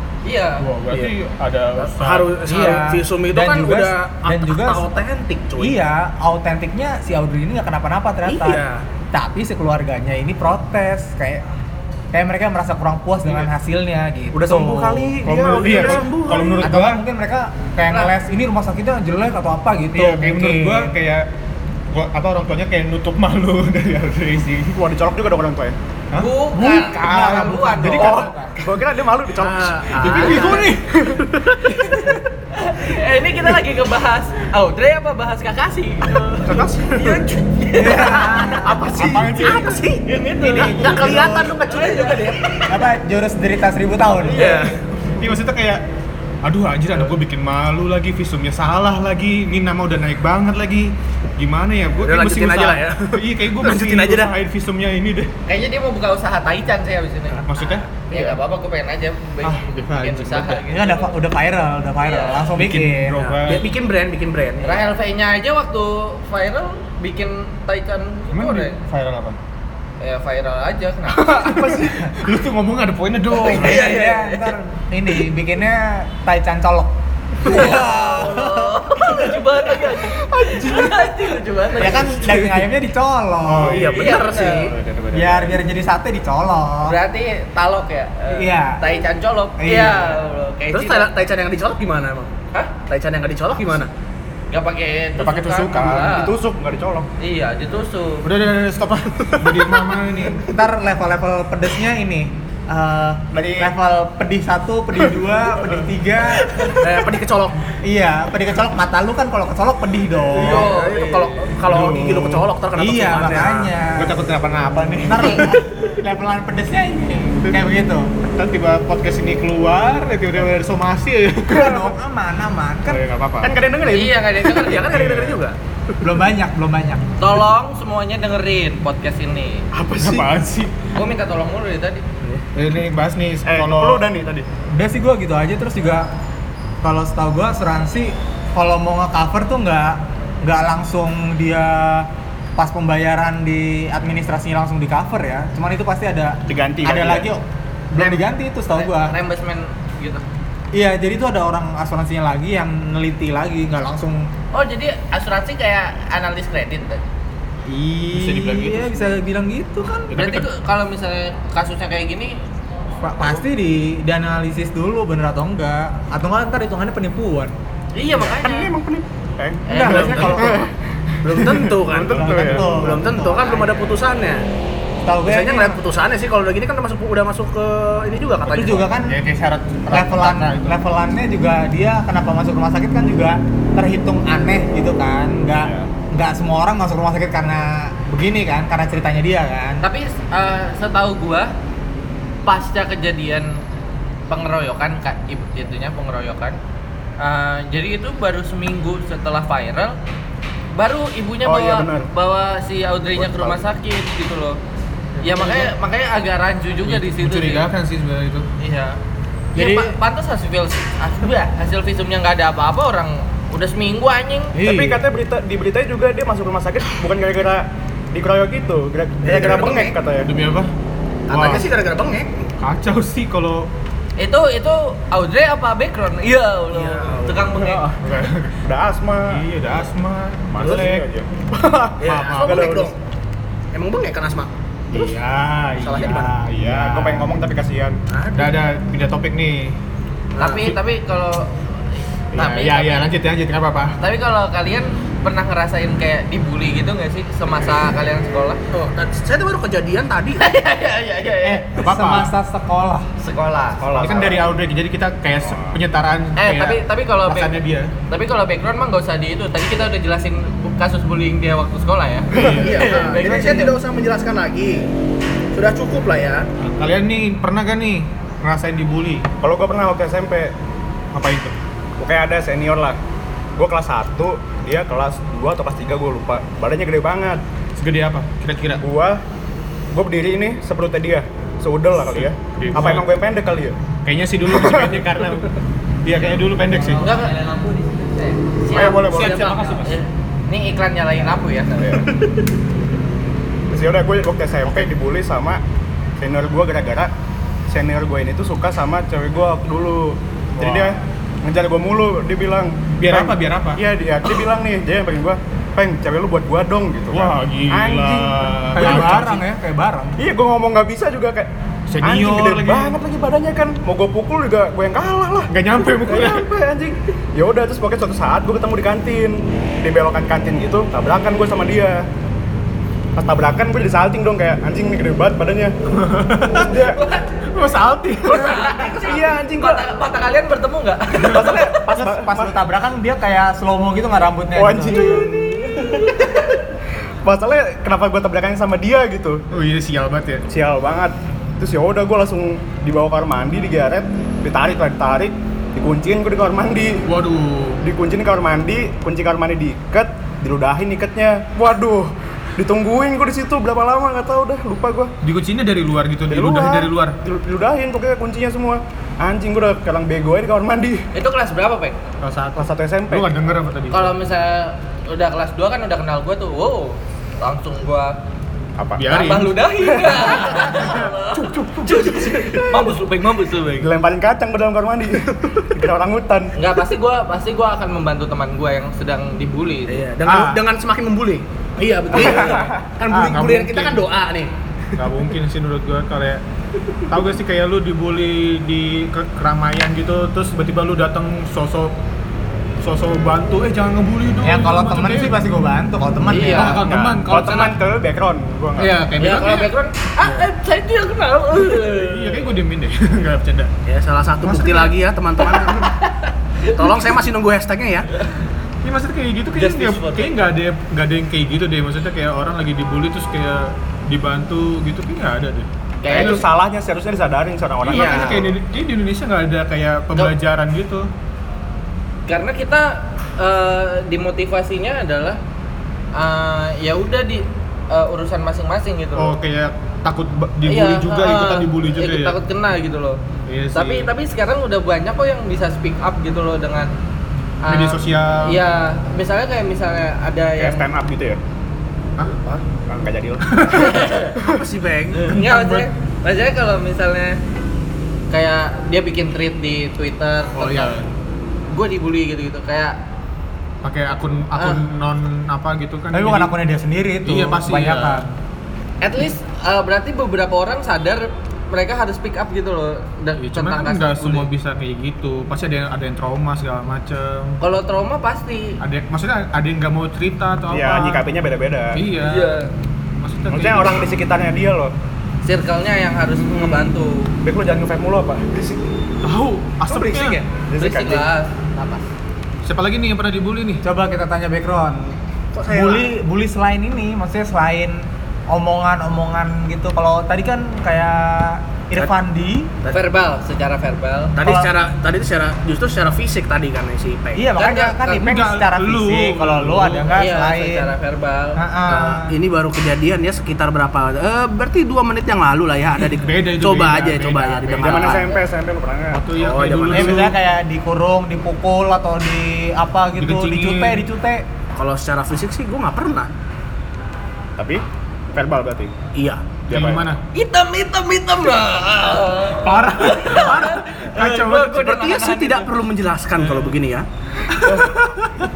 Iya. wah berarti ada usaha. harus harus Iya. visum itu Dan kan juga- udah dan akta- juga- akta otentik cuy Iya, autentiknya si Audrey ini nggak kenapa-napa ternyata. Iya. Tapi si keluarganya ini protes kayak kayak mereka merasa kurang puas Iya. dengan hasilnya gitu. Udah sembuh kali kalau dia. menurut udah dia sembuh. kalau menurut atau gua kan mungkin mereka kayak Nah. ngeles ini rumah sakitnya jelek atau apa gitu. iya kayak menurut mungkin. gua kayak gua apa orang tuanya kayak nutup malu dari Audrey sih Wah, dicolok juga dong orang ya. tuanya. Hah? Bukan, Bukan, bukan. Jadi Jadi kan, kan- Gua kira dia malu dicolok. Ah, ah. nih eh, ini kita lagi ngebahas Audrey apa bahas Kakasi? Kakak sih. Iya, apa sih? Apaan sih? Apa sih? yang itu nih. Nggak kelihatan lu kecilnya juga deh. apa jurus derita seribu tahun. Iya. Iya maksudnya kayak aduh anjir anak gue bikin malu lagi visumnya salah lagi ini nama udah naik banget lagi gimana ya gue Udah, lanjutin aja lah ya. iya kayak gue mesti Lanjutin aja dah. usahain visumnya ini deh Kayaknya dia mau buka usaha Taichan sih abis ini. maksudnya Ya nggak apa-apa, gue pengen aja bikin, Ah, bikin anjing, usaha bener. Ini gitu. kan udah udah viral, udah viral, Iya. langsung bikin. Bikin gerobak. Ya, bikin brand, bikin brand. Rahel V-nya aja waktu viral bikin Taichan emang gitu di deh. viral apa Ya viral aja kenapa? lu tuh ngomong ada poinnya dong Iya, iya, iya. Ntar ini bikinnya Taichan colok. lucu banget lagi anjing anjing lucu banget Ya kan daging ayamnya dicolok. Oh, Iya Iya, bener bener. sih. Biar biar jadi sate dicolok. berarti talok ya Eh, Iya. tai cancolok Iya. iya Allah. kayak Terus Cina. tai- Taichan yang dicolok gimana emang? hah Taichan yang nggak dicolok gimana? nggak pakai kan? Nggak pakai tusukan, Nggak. Ditusuk, nggak dicolok. iya ditusuk udah udah udah udah, stop lah jadi mama ini Ntar level-level pedesnya ini eh, Dari- level pedih satu, pedih dua, pedih tiga. Eh, pedih kecolok. iya, pedih kecolok mata lu kan kalau kecolok pedih dong. Iya, itu kalau kalau Aduh. gigi lu kecolok ntar kena iya, ketutupan, ya. makanya. gue takut kenapa-napa nih Ntar levelan pedesnya ini kayak begitu. ntar tiba podcast ini keluar ya tiba-tiba ada somasi aja Udah dong, aman, aman. Kan kan nggak apa-apa Kan kadang dengerin. iya nggak ada yang denger Iya ya kan kan nggak denger juga. belum banyak, belum banyak. tolong semuanya dengerin podcast ini apa sih apaan sih gue minta tolong mulu dari tadi ini bahas nih Eh, kalau lu udah nih tadi. Udah sih gua gitu aja terus juga kalau setahu gua asuransi kalau mau nge-cover tuh nggak nggak langsung dia pas pembayaran di administrasinya langsung di cover ya. Cuman itu pasti ada Diganti, ada ganti, lagi ya? belum diganti itu setahu gua. reimbursement gitu Iya, jadi itu ada orang asuransinya lagi yang neliti lagi, nggak langsung oh jadi asuransi kayak analis kredit Iya, dibilang gitu sih. bisa bilang gitu kan. Ya, tapi berarti kan- ke- kalau misalnya kasusnya kayak gini Pa- pasti di dianalisis dulu bener atau enggak. Atau enggak ntar hitungannya penipuan. iya Kan ini makanya emang penip. Eh, Eh, Enggak, belum harusnya kalau Belum tentu kan. Belum tentu ya. Belum tentu kan belum ada putusannya. Tahu gue Biasanya ini- ngeliat putusannya sih kalau udah gini kan udah masuk udah masuk ke ini juga katanya. Tapi juga kan ya kayak syarat levelan rata gitu. levelannya juga dia kenapa masuk rumah sakit kan juga terhitung aneh gitu kan nggak Iya. nggak semua orang masuk rumah sakit karena begini kan karena ceritanya dia kan Tapi eh, setahu gua pasca kejadian pengeroyokan ka- i- itunya pengeroyokan. eh, jadi itu baru seminggu setelah viral baru ibunya Oh, bawa iya, benar. bawa si Audrey-nya ke rumah sakit gitu loh. Ya Iya, makanya makanya agak rancu juga Iya, di situ sih. kan? mencurigakan sih sebenarnya itu Iya. Jadi- Jadi pantas hasil hasil, ya, hasil visumnya nggak ada apa-apa orang udah seminggu anjing. Tapi katanya berita di beritanya juga dia masuk rumah sakit bukan gara-gara dikeroyok itu, gara- Iya, gara-gara bengek katanya. demi apa katanya Wah, sih gara-gara bengek. kacau sih kalau Itu itu Audrey apa background? Iya, Allah. Iya. tukang bengek. Udah asma. Iya, iya udah asma Masuk masuk aja. Ya, Maaf, asma maaf. bengek dong. Emang bengek kan asma? iya Salahnya di iya mana? iya Iya, gue pengen ngomong tapi kasihan. udah ada pindah topik nih tapi tapi kalau Iya, tapi iya, iya, tapi- lanjut, lanjut, nggak apa-apa tapi kalau kalian pernah ngerasain kayak dibully gitu nggak sih semasa kalian sekolah? Tuh, dan Nah, saya tuh baru kejadian kan tadi. Iya iya iya iya. Eh, nggak apa-apa semasa sekolah Sekolah. Kalau Ini kan dari Audrey, jadi kita kayak se- penyetaraan Eh, kayak tapi tapi kalau back- rasanya dia tapi kalau background mah nggak usah di itu. Tadi kita udah jelasin kasus bullying dia waktu sekolah ya. Iya. nah, Baik, Jadi baik. saya tidak usah menjelaskan lagi. Sudah cukup lah ya. Kalian nih, pernah gak nih ngerasain dibully? Kalau gue pernah waktu SMP, Apa itu? gue kayak ada senior lah. Gue kelas 1, dia kelas 2 atau kelas 3 gue lupa. Badannya gede banget. Segede apa? Kira-kira? Gue gue berdiri ini seperutnya dia. Seudel lah kali ya. Gede Apa banget. emang gue pendek kali ya? Kayaknya sih dulu masih pendek karena Iya, kayaknya dulu pendek sih Enggak enggak. Ayo, boleh, boleh. Siap, siap, makasih, Mas. Ini iklan nyalain lampu ya. Iya. Terus yaudah gue waktu SMP dibully sama senior gue gara-gara senior gue ini tuh suka sama cewek gue waktu dulu. Jadi Wah. dia ngejar gue mulu, dia bilang Biar "Peng." apa, biar apa? Iya dia, dia bilang nih, dia yang pengen gue, peng cewek lu buat gue dong gitu. Wah, kan. gila. Anjing. kayak Kacau barang sih. ya kayak barang Iya gue ngomong nggak bisa juga kayak Senior anjing gede lagi. banget lagi badannya kan mau gue pukul juga gue yang kalah lah Nggak nyampe mukulnya. Nggak nyampe anjing ya udah terus pokoknya suatu saat gue ketemu di kantin di belokan kantin gitu tabrakan gue sama dia pas tabrakan gue jadi salting dong kayak anjing nih gede banget badannya Terus dia Gue salting iya anjing gue Mata, mata kalian bertemu nggak? masalahnya pas pas pas lu tabrakan dia kayak slow mo gitu nggak rambutnya oh, anjing gitu. masalahnya kenapa gue tabrakannya sama dia gitu Oh iya, sial banget ya sial banget terus ya udah gue langsung dibawa ke kamar mandi digeret ditarik lah ditarik dikunciin gue di kamar mandi Waduh dikunciin di kamar mandi kunci kamar mandi diikat diludahin ikatnya waduh ditungguin gue di situ berapa lama nggak tahu dah lupa gue Dikuncinya dari luar gitu, diludahin dari luar Dilu- diludahin pokoknya kuncinya semua anjing gue udah kalang bego aja di kamar mandi Itu kelas berapa, Peng? Kelas satu kelas 1 SMP Lu gak denger apa tadi? Kalau misalnya udah kelas 2 kan udah kenal gua tuh. Wow, langsung gua apa Biarin tambah ludahin. Ya. Cuk, cuk, cuk, cuk, cuk. Mampus lu, Peng, mampus lu, Peng. dilemparin kacang ke dalam kamar mandi kira orang hutan Enggak, pasti gua pasti gua akan membantu teman gua yang sedang dibully. Iya, dengan Ah. dengan semakin membuli. Iya, betul. kan Ah, nggak bully-bulian kita kan mungkin. doa nih. Gak mungkin sih menurut gue kayak tahu gak sih kayak lu dibully di ke- keramaian gitu terus tiba-tiba lu datang sosok sosok bantu eh jangan ngebully dong ya kalau macam temen dia. sih pasti gue bantu kalau temen Iya. ya Kalau teman, kalau kalau Nah, teman ke background gue nggak iya kayak Ya, bilang kalau kayak- background, ah, eh, saya tidak kenal. iya kayak gue diemin deh nggak bercanda Ya, salah satu bukti lagi ya, teman-teman. Tolong saya masih nunggu hashtagnya ya. ini maksudnya kayak gitu kayak Justice nggak for kayak nggak ada nggak ada yang kayak gitu deh maksudnya kayak orang lagi dibully terus kayak dibantu gitu kayak nggak ada deh kayak itu gitu. salahnya seharusnya disadarin seorang orang kan. Iya, makanya kayak di, kayak di Indonesia nggak ada kayak pembelajaran gitu. karena kita eh, dimotivasinya adalah eh, ya udah di eh, urusan masing-masing gitu Oh, loh. kayak takut ba- dibully Iya, juga, eh, ikutan dibully juga ikut ya. takut kena gitu loh. Iya sih. tapi tapi sekarang udah banyak kok yang bisa speak up gitu loh dengan eh, Media sosial. Iya, misalnya kayak misalnya ada kayak yang stand up gitu ya Hah? Ah, nggak jadi lah Apa sih, Beng? Enggak, maksudnya, maksudnya kalau misalnya kayak dia bikin tweet di Twitter Oh iya. gue dibully gitu-gitu kayak pakai akun akun Ah. non apa gitu kan. tapi jadi- bukan akunnya dia sendiri itu Iya, pasti, banyak iya. at least uh, berarti beberapa orang sadar mereka harus pick up gitu loh dan Iya, cuman kan kasus nggak bully. semua bisa kayak gitu. Pasti ada yang ada yang trauma segala macem. kalau trauma pasti Ada yang- maksudnya ada yang nggak mau cerita atau Iya, apa? nyikapinnya beda-beda. Iya. Iya. Maksud maksudnya orang di sekitarnya dia loh circle-nya yang harus Hmm. ngebantu Bek lu jangan nge mulu apa? Berisik Tahu, Lu berisik ya? asapnya. Berisik berisik anjing lah apa Siapa lagi nih yang pernah dibully nih? Coba kita tanya background. Kok saya Bully, bully selain ini, maksudnya selain omongan-omongan gitu. Kalau tadi kan kayak Irfandi, verbal secara verbal Tadi Kalau- secara tadi secara justru secara fisik tadi kan ya, si Peng. iya makanya Enggak, kan enggak, Ipeng enggak, secara lu. fisik. Kalau lu ada Nah, nggak iya selain? secara verbal Ah, ah. Nah, ini baru kejadian ya sekitar berapa? Eh, berarti dua menit yang lalu lah ya ada di Beda itu, coba beda, aja beda, coba ya di beda. depan. Zaman Malah. SMP, SMP lu pernah nggak? Waktu yang Oh, kayak zaman dulu. Eh, misalnya kayak dikurung, dipukul atau di apa gitu, Dikencingin. dicute, dicute. Kalau secara fisik sih gue nggak pernah. Tapi verbal berarti Iya. Yang Diapain? gimana? hitam hitam hitam lah Parah. Parah. Kacau banget. Sepertinya saya tidak perlu menjelaskan kalau begini ya.